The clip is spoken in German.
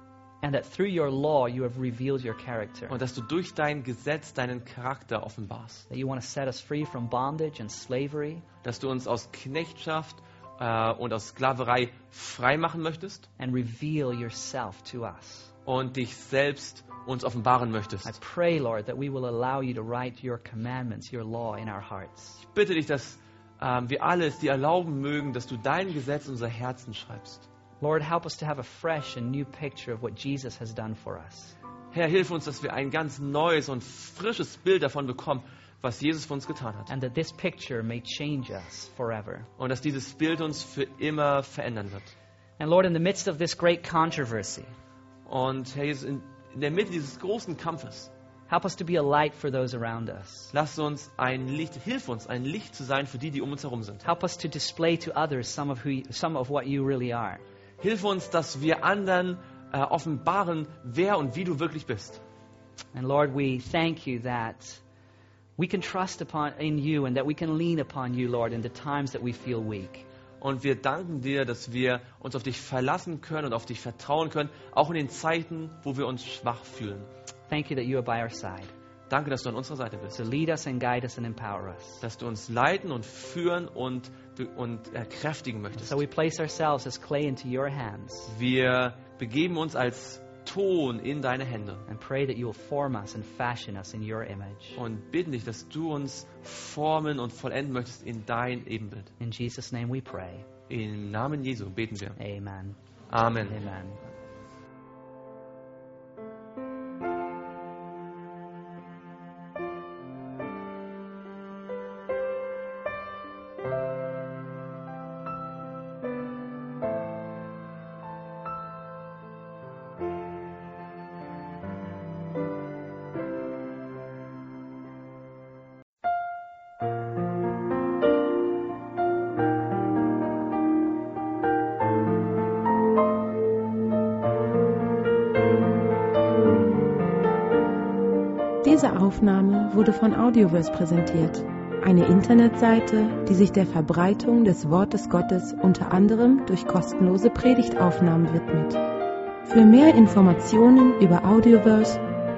and that through your law you have revealed your character. Und dass du durch dein Gesetz deinen Charakter offenbarst. That you want to set us free from bondage and slavery dass du uns aus Knechtschaft äh, und aus Sklaverei frei machen möchtest and reveal yourself to us. und dich selbst uns offenbaren I möchtest. pray, Lord, that we will allow you to write your commandments, your law in our hearts. Ich bitte dich, dass ähm, wir alle es dir erlauben mögen, dass du dein Gesetz in unser Herzen schreibst. Lord, help us to have a fresh and new picture of what Jesus has done for us. Herr, hilf uns, dass wir ein ganz neues und frisches Bild davon bekommen, was Jesus für uns getan hat. and that this picture may change us forever. Und dass dieses Bild uns für immer verändern wird. And Lord, in the midst of this great controversy, Und Herr Jesus, in, in der Mitte dieses großen Kampfes, help us to be a light for those around us. lass uns ein Licht, hilf uns, ein Licht zu sein für die, die um uns herum sind. Help us to display to others some of, who, some of what you really are. Hilf uns, dass wir anderen äh, offenbaren, wer und wie du wirklich bist. And Lord, we thank you that we can trust upon in you and that we can lean upon you, Lord, in the times that we feel weak. Und wir danken dir, dass wir uns auf dich verlassen können und auf dich vertrauen können, auch in den Zeiten, wo wir uns schwach fühlen. Thank you that you are by our side. Danke, dass du an unserer Seite bist, So lead us and guide us and empower us. dass du uns leiten und führen und, und erkräftigen möchtest. So we place ourselves as clay into your hands Wir begeben uns als Ton in deine Hände and pray that you will form us and fashion us in your image. und bitten dich, dass du uns formen und vollenden möchtest in dein Ebenbild. In Jesus' name we pray. Im Namen Jesu beten wir. Amen. Amen. Amen. Diese Aufnahme wurde von Audioverse präsentiert, eine Internetseite, die sich der Verbreitung des Wortes Gottes unter anderem durch kostenlose Predigtaufnahmen widmet. Für mehr Informationen über Audioverse